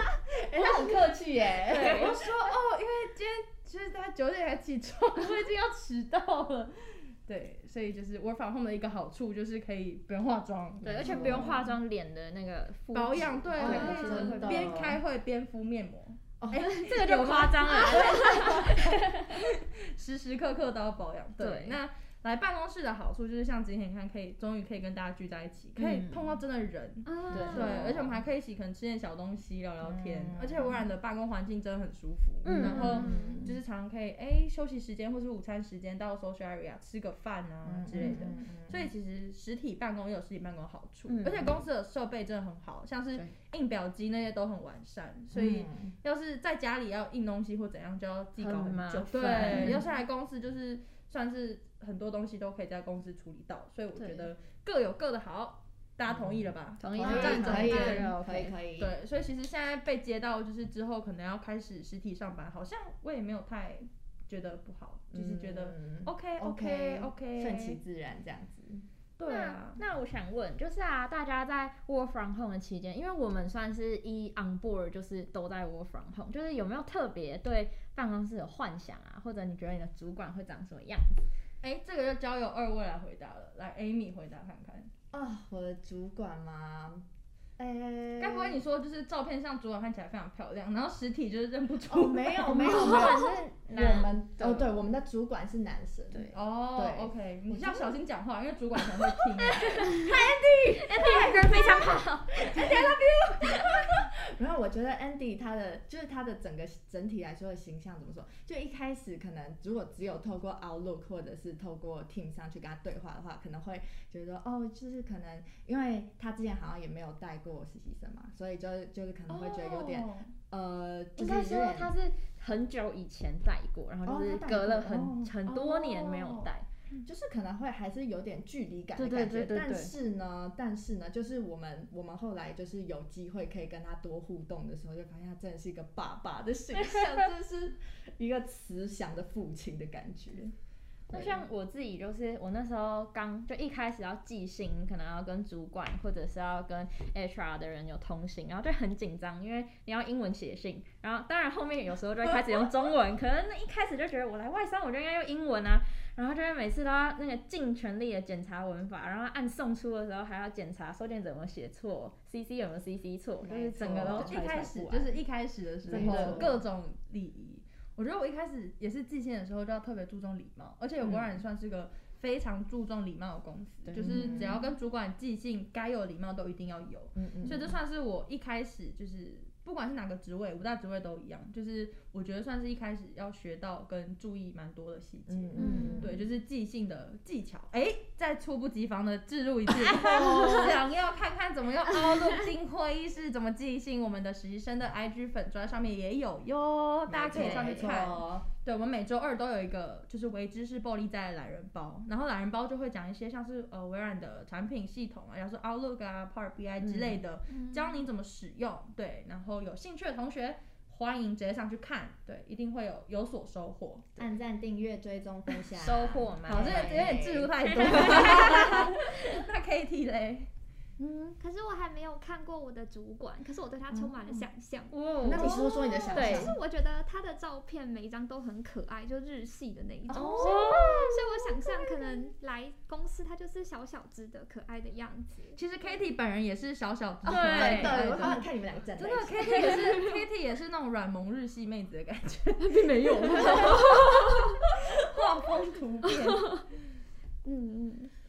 哎，他很客气？”耶，对，我就说：“哦，因为今天就是他九点才起床，我已经要迟到了。”对，所以就是我反 home 的一个好处就是可以不用化妆，对，而且不用化妆，脸的那个肤质保养，对，哦还可以真的边开会边敷面膜。哦哎、这个就夸张了。时时刻刻都要保养。对，对那来办公室的好处就是像今天看，可以终于可以跟大家聚在一起，可以嗯碰到真的人，嗯对对，而且我们还可以一起可能吃点小东西聊聊天，嗯而且微软的办公环境真的很舒服，嗯然后嗯就是常常可以哎、休息时间或是午餐时间到 social area 吃个饭啊、之类的。嗯嗯嗯所以其实实体办公也有实体办公的好处，嗯而且公司的设备真的很好，像是对印表机那些都很完善，所以嗯要是在家里要印东西或怎样，就要自己搞很麻久。烦对，要是来公司就是算是很多东西都可以在公司处理到，所以我对觉得各有各的好，大家同意了吧？同意可同意站以嗯着可以站着可以 OK 可以，对，所以其实现在被接到就是之后可能要开始实体上班，好像我也没有太觉得不好，就是觉得、嗯 OK OK OK OK，顺其自然这样子，对啊，那我想问，就是啊，大家在 work from home 的期间，因为我们算是一 on board，就是都在 work from home，就是有没有特别对办公室有幻想啊，或者你觉得你的主管会长什么样子？哎、这个就交由二位来回答了，来 Amy 回答看看，啊，我的主管吗？哎，该不会你说就是照片上主管看起来非常漂亮，然后实体就是认不出哦，没有没有没有，有我们的哦，对，我们的主管是男生，对哦、对 o k 我你觉要得小心讲话，因为主管可 能会听。哎，对，人非常好。然后我觉得 Andy 他的就是他的整个整体来说的形象怎么说？就一开始可能如果只有透过 Outlook 或者是透过 Team 上去跟他对话的话，可能会觉得哦，就是可能因为他之前好像也没有带过实习生嘛，所以就就是可能会觉得有哦点、呃，就哦应是该有说点他是很久以前带过，然后就哦是他带隔了过很、哦很多年没有带。就是可能会还是有点距离感的对感对觉，对对但对是呢，但是呢，就是我们我们后来就是有机会可以跟他多互动的时候，就发现他真的是一个爸爸的形象，真的是一个慈祥的父亲的感觉。那对像我自己就是，我那时候刚就一开始要寄信，可能要跟主管或者是要跟 HR 的人有通信，然后就很紧张，因为你要英文写信，然后当然后面有时候就会开始用中文，可能一开始就觉得我来外商我就应该用英文啊，然后就会每次都要那个尽全力的检查文法，然后按送出的时候还要检查收件者有没有写错，CC 有没有 CC 错，就没是错整个都就哦一开始不就完是一开始的时真候的各种礼仪，我觉得我一开始也是寄信的时候就要特别注重礼貌，而且有果然算是个非常注重礼貌的公司，对就是只要跟主管寄信，该有礼貌都一定要有。嗯嗯所以这算是我一开始就是不管是哪个职位，五大职位都一样，就是我觉得算是一开始要学到跟注意蛮多的细节。嗯嗯对，就是寄信的技巧，哎、再猝不及防的置入一 次，想要看看怎么用 Outlook 进会议室怎么寄信，我们的实习生的 IG 粉砖上面也有哟，大家可以上去看。对，我们每周二都有一个就是为知识暴力在的懒人包，然后懒人包就会讲一些像是呃微软的产品系统啊，像是 Outlook 啊、Power BI 之类的，嗯教你怎么使用。对，然后有兴趣的同学欢迎直接上去看，对，一定会有有所收获。按赞、订阅、追踪、分享，收获满满好，好这这个个有有点点置置入入太多。那 Kitty 嘞？嗯，可是我还没有看过我的主管，可是我对他充满了想象。嗯哦那你说说你的想对其象实，我觉得他的照片每一张都很可爱，就日系的那一种，哦所以所以我想象可能来公司他就是小小只的可爱的样子。其实 Kitty 本人也是小小 只，对真对的，我真的好想看你们两个站在真一的起。 Kitty 也是 Kitty 也是那种软萌日系妹子的感觉，并没有，画风突变，嗯嗯，